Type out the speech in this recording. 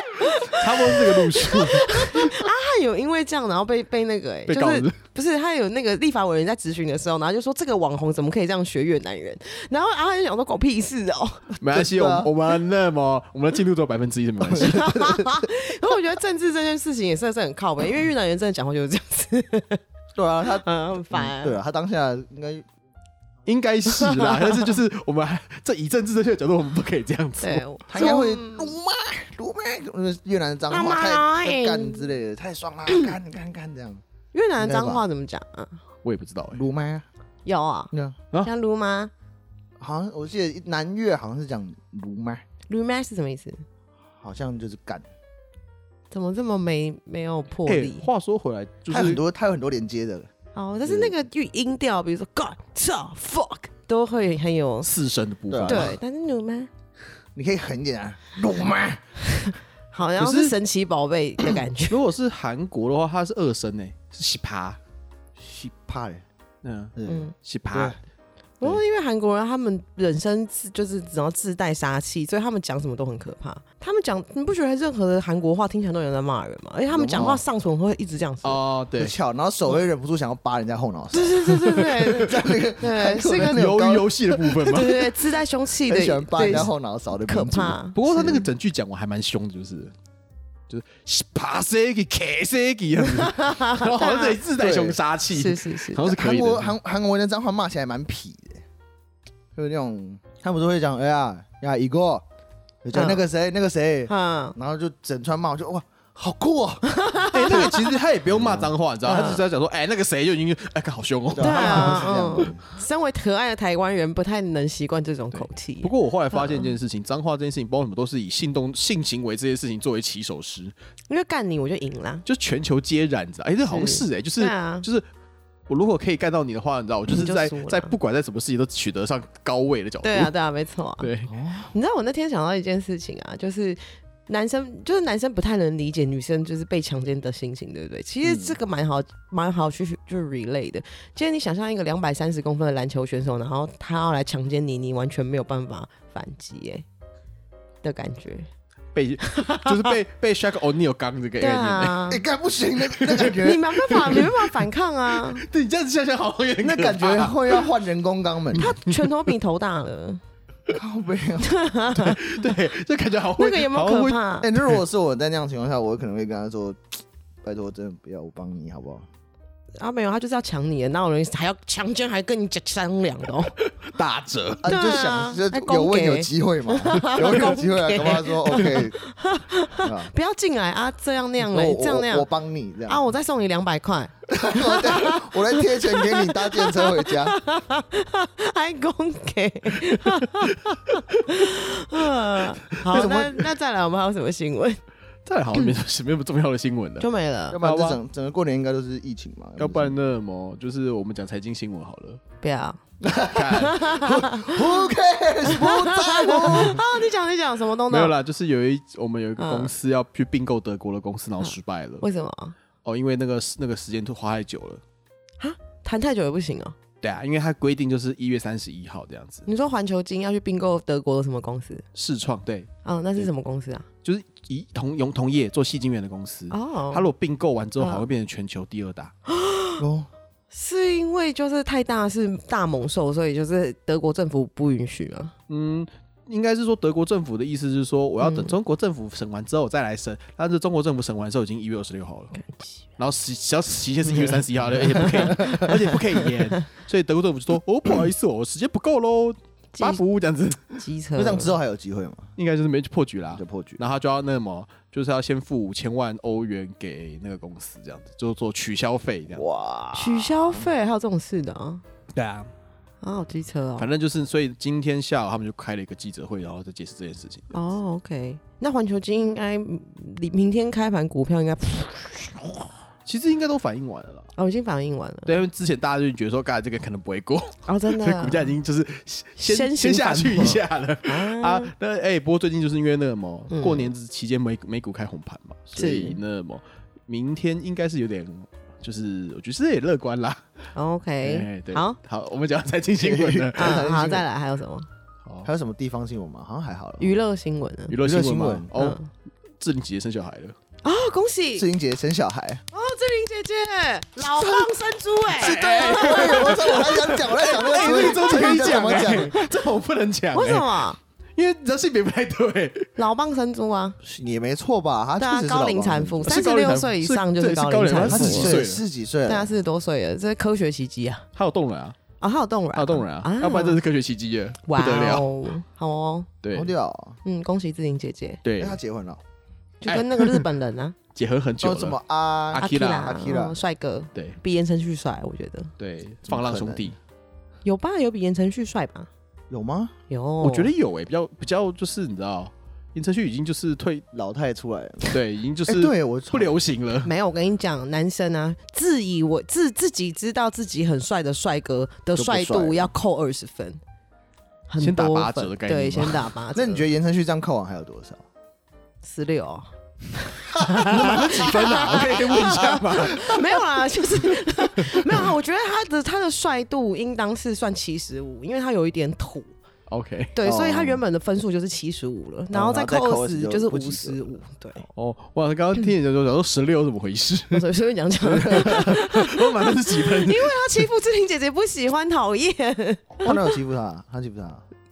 差不多是这个路数。他有因为这样，然后被被那个、欸，被就告是不是是 不是他有那个立法委员在咨询的时候，然后就说这个网红怎么可以这样学越南人，然后阿汉就想说狗屁事哦、 没关系，对我啊们我们那么我们的进度只有百分之一的没关系。 然后我觉得政治这件事情也算是很靠背，因为越南人真的讲话就是这样子， 对啊，他嗯，很烦、对啊，他当下应该应该是啦，但是就是我们还这以政治正确的角度，我们不可以这样做。对，我他应该会嗯鲁麦鲁麦，就是呃越南的脏话妈妈太哎嗯太干之类的，太爽啦，干干干这样。越南的脏话怎么讲啊？我也不知道哎、鲁麦啊，有啊，对啊，啊像卢吗？好像我记得南越好像是讲鲁麦，卢麦是什么意思？好像就是干。怎么这么没没有魄哎、力？话说回来，就它有很是多，它有很多连接的。哦，但是那个语音调，比如说 God、操 Fuck，都会很有四声的部分。对啊对，但是卢吗？你可以狠一点啊，鲁麦。好像可是是神奇宝贝的感觉。如果是韩国的话，它是二声呢、是喜爬，西帕嘞，嗯，嗯，嗯，喜对爬啊。不过因为韩国人他们本身自就是只要自带杀气，所以他们讲什么都很可怕。他们讲你不觉得任何的韩国话听起来都有人在骂人吗？而且他们讲话上唇会一直这样子。哦，就对，翘，然后手会忍不住想要扒人家后脑勺，对对对对对在那个对，是韩国人个有鱿高鱼游戏的部分 吗对？对对自带凶器的，很喜欢扒人对家后脑勺的，可。怕。不过他那个整句讲完还蛮凶的，就是就是喜爬 C G K C G 样子，然后好像得自带凶杀气，是是是，好像是可啊韩以国的。韩韩国人的脏话骂起来蛮痞的，就是那种他们都会讲哎呀呀一个，讲那个谁那个谁，嗯，然后就整串骂，我就哇好酷哦， 嗯哎，那个其实他也不用骂脏话，你 知道，他只是在讲说，哎，那个谁就已经哎，看好凶哦。对对啊他们好像是这样身为可爱的台湾人，不太能习惯这种口气不。过我后来发现一件事情，脏话这件事情，包括你们都是以性动性行为这些事情作为起手式，因为干你我就赢啦。就全球皆然，你知道？哎，这好像是哎，就是对啊，就是我如果可以干到你的话，你知道，我就是你就在输了在不管在什么事情都取得上高位的角度。对啊，对啊，没错啊。对，你知道我那天想到一件事情啊，就是男生就是男生不太能理解女生就是被强奸的心情，对嗯不对？其实这个蛮好蛮好去就是 relay 的。今天你想象一个两百三十公分的篮球选手，然后他要来强奸你，你完全没有办法反击耶、的感觉。被 就是被被 Shaq O'Neal 刚这个对概念。啊 哎，，干不行，那那感你觉没办法，没办法反抗啊！ 对你这样子想想好像有点那可感觉怕会要换人工肛门，他拳头比你头大了，靠背哦。 对，就感觉好那会个有没有好像可会怕？哎，那如果是我在那样情况下，我可能会跟他说，拜托真的不要，我帮你好不好？啊，没有，他就是要抢你，哪有人还要强奸还跟你讲商量的、哦？打折。啊，对就啊想还就攻有问给有机会嘛，有问有机会啊，攻给跟他说 OK，对吧不要进来啊，这样那样嘞我，这样那我我样帮你这样啊，我再送你两百块， 我来我来贴钱给你搭电车回家，还公给。 嗯好，那那再来，我们还有什么新闻？再来 好像没什么没什么重要的新闻了就，没了要，不然好这吧整整个过年应该都是疫情嘛，要不然那么就是我们讲财经新闻好了。不要。啊，看 Who cares？不在 乎。哦你讲你讲什么东没有东？啦，就是有一我们有一个嗯公司要去并购德国的公司，然后失败了。为什么哦，因为那个那个时间都花太久了。谈太久也不行哦？对啊，因为它规定就是一月三十一号这样子。你说环球金要去并购德国的什么公司？视创对，哦，那是什么公司啊？就是一同用同业做细晶圆的公司，它如哦，果并购完之后，嗯还会变成全球第二大。哦，是因为就是太大是大猛兽，所以就是德国政府不允许啊。嗯，应该是说德国政府的意思是说，我要等嗯中国政府审完之后我再来审，但是中国政府审完之后已经一月二十六号了，然后时只要期限是一 月哦三十一号了，而且不可以，而且不可以延，所以德国政府就说，哦，不好意思，我时间不够喽，机八服务这样子，机车啊那这样之后还有机会吗？应该就是没破局啦就。破局。然后他就要那么，就是要先付五千万欧元给那个公司，这样子，就做取消费这样。哇，。取消费还有这种事的啊？对啊，啊，好机车哦反。正就是，所以今天下午他们就开了一个记者会，然后再解释这件事情。哦，OK，那环球金应该嗯明明天开盘股票应该其实应该都反映完了啦。哦已经反应完了。对，因为之前大家就觉得说，刚才这个可能不会过，哦，真的 所以啊股价已经就是先先先行下反去一驳下了。啊 啊，，那哎、不过最近就是因为那个么，嗯过年期间美美股开红盘嘛，所以是那么明天应该是有点，就是我觉得是也乐观啦。哎 OK，对好，好，我们讲财经新闻了 刚才嗯，是好，新再闻来还有什么好还有什么地方新闻吗？好像还好了。娱乐新闻呢？娱乐娱乐新闻嘛新哦，嗯志玲姐姐生小孩了，啊，恭喜志英姐生小孩，哦，志玲姐姐老蚌生珠哎，对，我在我在想讲，我在想那哎，这个个成语周可成以语叫怎讲么讲？哎，这我不能讲，为什哎？么因为人性别不太对，老蚌生珠啊？也没错吧？他对确啊实，是高老龄王哦产妇，是三高十龄产六妇岁以是上就对是高高龄龄他产产妇妇四40几了，岁，岁了四十几岁对啊，了，四十多岁了，这是科学奇迹啊！她有冻卵啊，啊，还有冻她卵，有冻卵啊，啊要不然这是科学奇迹了，不哇得了。哦，好哦，对好屌哦！嗯，恭喜志玲姐姐，哎，对，他结婚了，就跟那个日本人啊，结合很久哦，怎了，么啊？哎 阿 Akira， Akira 嗯帅哥，对比言承旭帅，我觉得对，放浪兄弟，有吧，有比言承旭帅吧？有吗？有，我我觉得有欸诶，比较比较就是你知道，言承旭已经就是退老太出来了，对，已经就哎，是对我不，流行了。没有，我跟你讲，男生啊，自以为自自己知道自己很帅的帅哥的就不帅帅了度要扣二十分，很先打多八折分的概念对，吗先打八 折。那你觉得言承旭这样扣完还有多少？十六？几分 啊？我可以先问一下吗？没有啦，就是 没有啊。我觉得他的他的帅度应当是算七十五，因为他有一点土， OK，对，哦所以他原本的分数就是七十五了，然后再然后再扣扣二十20就是就不五及十格五，对。哦，哇，刚刚听你讲说，讲说十六怎么回事？ 我随随便讲 讲，因为我马上是几分？他欺负志玲姐姐不喜欢，讨厌。他哪有欺负他？他欺负他？